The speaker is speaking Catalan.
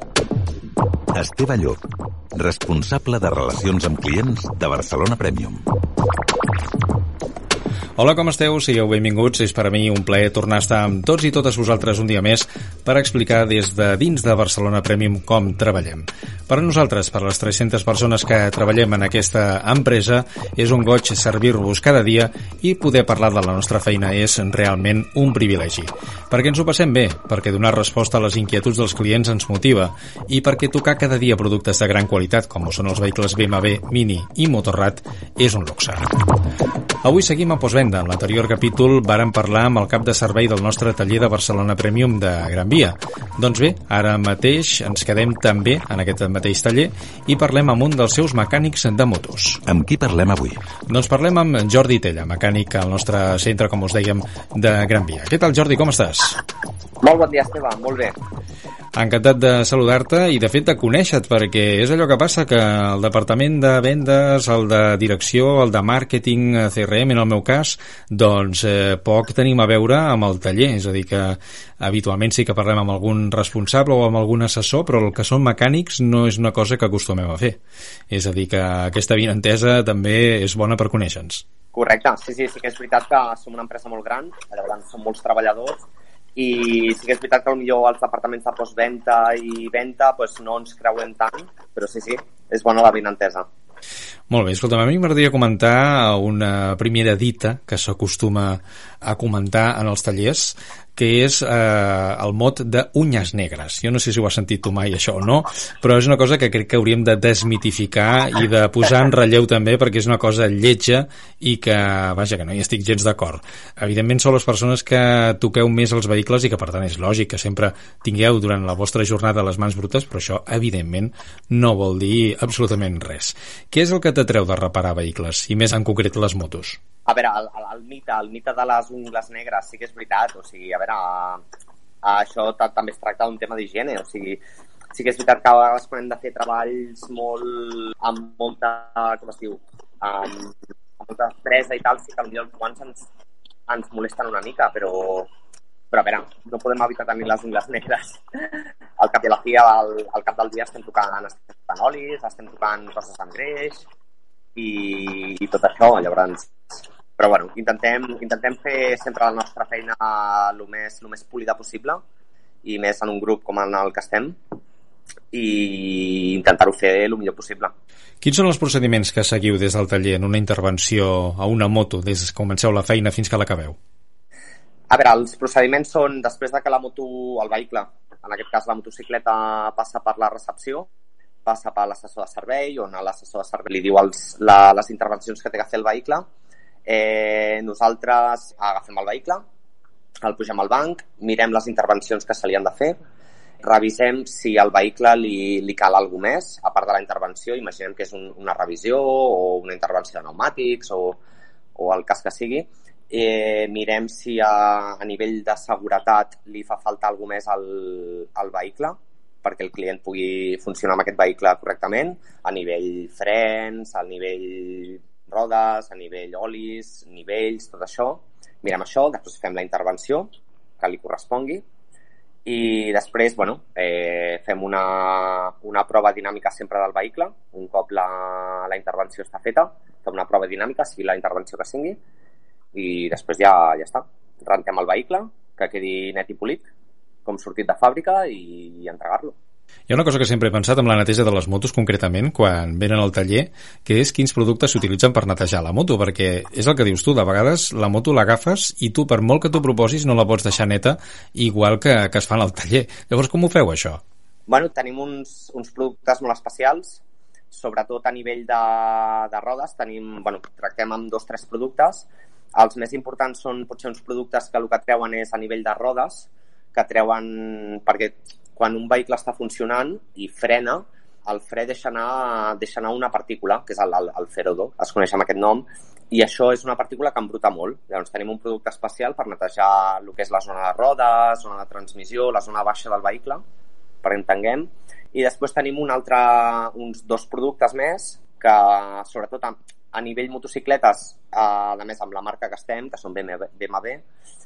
Esteve Llop, responsable de relacions amb clients de Barcelona Premium. Hola, com esteu? Sigueu benvinguts. És per a mi un plaer tornar a estar amb tots i totes vosaltres un dia més per explicar des de dins de Barcelona Premium com treballem. Per a nosaltres, per a les 300 persones que treballem en aquesta empresa, és un goig servir-vos cada dia i poder parlar de la nostra feina és realment un privilegi. Perquè ens ho passem bé, perquè donar resposta a les inquietuds dels clients ens motiva i perquè tocar cada dia productes de gran qualitat, com són els vehicles BMW, Mini i Motorrad, és un luxe. Avui seguim a Postvenda. En l'anterior capítol vàrem parlar amb el cap de servei del nostre taller de Barcelona Premium de Gran Via. Doncs bé, ara mateix ens quedem també en aquest mateix taller i parlem amb un dels seus mecànics de motos. Amb qui parlem avui? Doncs parlem amb Jordi Tella, mecànic al nostre centre, com us dèiem, de Gran Via. Què tal, Jordi, com estàs? Molt bon dia, Esteve, molt bé. Encantat de saludar-te i, de fet, de conèixer-te, perquè és allò que passa que el departament de vendes, el de direcció, el de màrqueting, CRM, en el meu cas, doncs eh, poc tenim a veure amb el taller. És a dir, que habitualment sí que parlem amb algun responsable o amb algun assessor, però el que són mecànics no és una cosa que acostumem a fer. És a dir, que aquesta vinentesa també és bona per conèixer-nos. Correcte, sí, sí, sí que és veritat que som una empresa molt gran, llavors som molts treballadors i sí que és veritat que potser els departaments de postventa i venta pues, no ens creuem tant, però sí, sí, és bona la vinentesa. Molt bé, escolta'm, a mi m'agradaria comentar una primera dita que s'acostuma a comentar en els tallers, que és eh, el mot de unyes negres. Jo no sé si ho has sentit tu mai, això o no, però és una cosa que crec que hauríem de desmitificar i de posar en relleu també, perquè és una cosa lletja i que, vaja, que no hi estic gens d'acord. Evidentment són les persones que toqueu més els vehicles i que, per tant, és lògic que sempre tingueu durant la vostra jornada les mans brutes, però això, evidentment, no vol dir absolutament res. Què és el que t'atreu de reparar vehicles, i més en concret les motos? A veure, el, el, el mite, el mite de les ungles negres sí que és veritat, o sigui, a veure, això també es tracta d'un tema d'higiene, o sigui, sí que és veritat que a vegades quan hem de fer treballs molt, amb molta, com es diu, amb, amb molta estresa i tal, sí que potser els guants ens, ens molesten una mica, però, però a veure, no podem evitar tenir les ungles negres. Al cap de la fi, al, al cap del dia estem tocant, estem tocant olis, estem tocant coses amb greix i, i tot això, llavors però bueno, intentem, intentem fer sempre la nostra feina el més, el més polida possible i més en un grup com en el que estem i intentar-ho fer el millor possible. Quins són els procediments que seguiu des del taller en una intervenció a una moto des que comenceu la feina fins que l'acabeu? A veure, els procediments són després de que la moto, el vehicle, en aquest cas la motocicleta, passa per la recepció, passa per l'assessor de servei, on l'assessor de servei li diu els, la, les intervencions que té que fer el vehicle, Eh, nosaltres agafem el vehicle, el pugem al banc, mirem les intervencions que se li han de fer, revisem si al vehicle li, li cal alguna més, a part de la intervenció, imaginem que és un, una revisió o una intervenció de pneumàtics o, o el cas que sigui, eh, mirem si a, a nivell de seguretat li fa falta alguna més al, al vehicle perquè el client pugui funcionar amb aquest vehicle correctament, a nivell frens, a nivell rodes, a nivell olis, nivells, tot això. Mirem això, després fem la intervenció que li correspongui i després bueno, eh, fem una, una prova dinàmica sempre del vehicle. Un cop la, la intervenció està feta, fem una prova dinàmica, sigui la intervenció que sigui, i després ja, ja està. Rentem el vehicle, que quedi net i polit, com sortit de fàbrica, i, i entregar-lo. Hi ha una cosa que sempre he pensat amb la neteja de les motos, concretament, quan venen al taller, que és quins productes s'utilitzen per netejar la moto, perquè és el que dius tu, de vegades la moto l'agafes i tu, per molt que t'ho proposis, no la pots deixar neta, igual que, que es fan al taller. Llavors, com ho feu, això? Bueno, tenim uns, uns productes molt especials, sobretot a nivell de, de rodes, tenim, bueno, tractem amb dos o tres productes. Els més importants són potser uns productes que el que treuen és a nivell de rodes, que treuen, perquè quan un vehicle està funcionant i frena, el fre deixa anar, deixa anar una partícula, que és el, el, el ferodo, es coneix amb aquest nom, i això és una partícula que embruta molt. Llavors tenim un producte especial per netejar el que és la zona de rodes, zona de transmissió, la zona baixa del vehicle, per entenguem. I després tenim un altre, uns dos productes més que sobretot a nivell motocicletes, eh, a més amb la marca que estem, que són BMW, BMW,